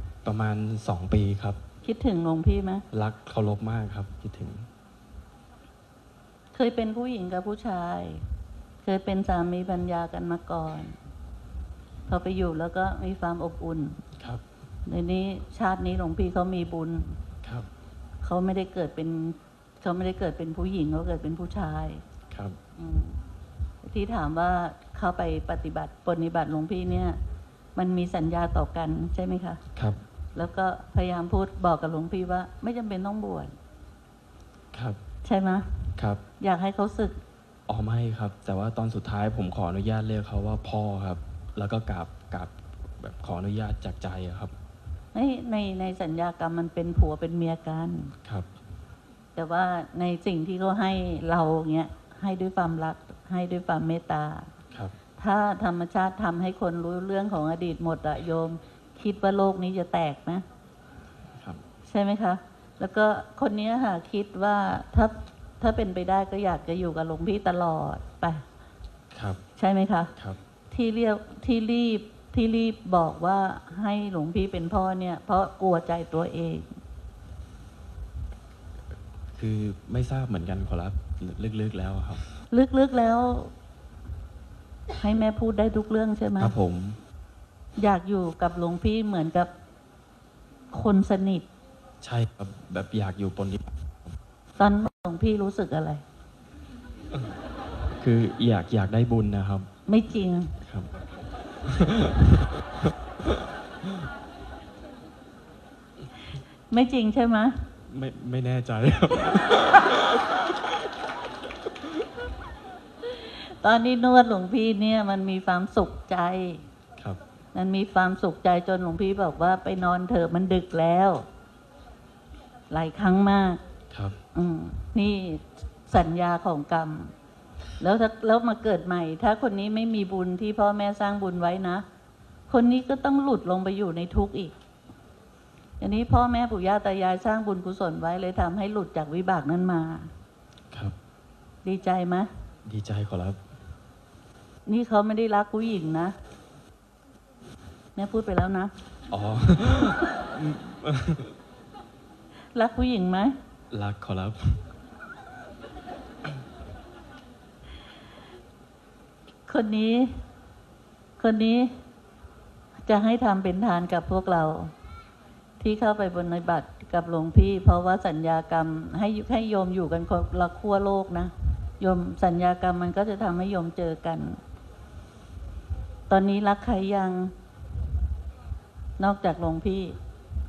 ประมาณสองปีครับ คิดถึงหลวงพี่ไหมรักเคารพมากครับ คิดถึง เคยเป็นผู้หญิงกับผู้ชาย เคยเป็นสามีปัญญากันมาก่อน พอไปอยู่แล้วก็มีความอบอุ่น ครับ ในนี้ชาตินี้หลวงพี่เขามีบุญ ครับ เขาไม่ได้เกิดเป็นเขาไม่ได้เกิดเป็นผู้หญิงเขาเกิดเป็นผู้ชาย ครับอืมที่ถามว่าเข้าไปปฏิบัติปฏิบัติหลวงพี่เนี่ย มันมีสัญญาต่อกันใช่ไหมคะ ครับ แล้วก็พยายามพูดบอกกับหลวงพี่ว่า ไม่จำเป็นต้องบวช ครับ ใช่ไหม ครับ อยากให้เขาศึก อ๋อไม่ครับ แต่ว่าตอนสุดท้ายผมขออนุญาตเรียกเขาว่าพ่อครับ แล้วก็กราบกราบแบบขออนุญาตจากใจอะครับ ในในในสัญญากรรมมันเป็นผัวเป็นเมียกัน ครับ แต่ว่าในสิ่งที่เขาให้เราเงี้ยให้ด้วยความรักให้ด้วยความเมตตา ครับ ถ้าธรรมชาติทำให้คนรู้เรื่องของอดีตหมดอะโยม คิดว่าโลกนี้จะแตกไหมครับ ใช่ไหมคะ แล้วก็คนเนี้ยค่ะคิดว่าถ้า ถ้าเป็นไปได้ก็อยากจะอยู่กับหลวงพี่ตลอดไปครับ ใช่ไหมคะครับ ที่เรียกที่รีบที่รีบบอกว่าให้หลวงพี่เป็นพ่อเนี่ย เพราะกลัวใจตัวเอง คือไม่ทราบเหมือนกันขอรับลึกๆแล้วอะครับ ลึกๆแล้ว ให้แม่พูดได้ทุกเรื่องใช่ไหมครับผม อยากอยู่กับหลวงพี่เหมือนกับคนสนิท ใช่ครับแบบอยากอยู่ปนนิบัติตอน หลวงพี่รู้สึกอะไร คืออยากอยากได้บุญนะครับ ไม่จริงครับ ไม่จริงใช่ไหมไม่ไม่แน่ใจครับ ตอนนี้นวดหลวงพี่เนี่ย มันมีความสุขใจ ครับ มันมีความสุขใจจนหลวงพี่บอกว่าไปนอนเถอะมันดึกแล้ว หลายครั้งมากครับ อืม นี่สัญญาของกรรม แล้วถ้าแล้วมาเกิดใหม่ ถ้าคนนี้ไม่มีบุญที่พ่อแม่สร้างบุญไว้นะ คนนี้ก็ต้องหลุดลงไปอยู่ในทุกข์อีกอันนี้พ่อแม่ปู่ย่าตายายสร้างบุญกุศลไว้เลยทำให้หลุดจากวิบากนั้นมา ครับ ดีใจไหมดีใจขอรับ นี่เขาไม่ได้รักผู้หญิงนะแม่พูดไปแล้วนะ อ๋อ รักผู้หญิงไหม รักขอรับ คนนี้ คนนี้จะให้ทำเป็นทานกับพวกเรา ที่เข้าไปบนในบัตรกับหลวงพี่ เพราะว่าสัญญากรรมให้ให้โยมอยู่กันคนละขั้วโลกนะโยมสัญญากรรมมันก็จะทำให้โยมเจอกัน ตอนนี้รักใครยัง นอกจากหลวงพี่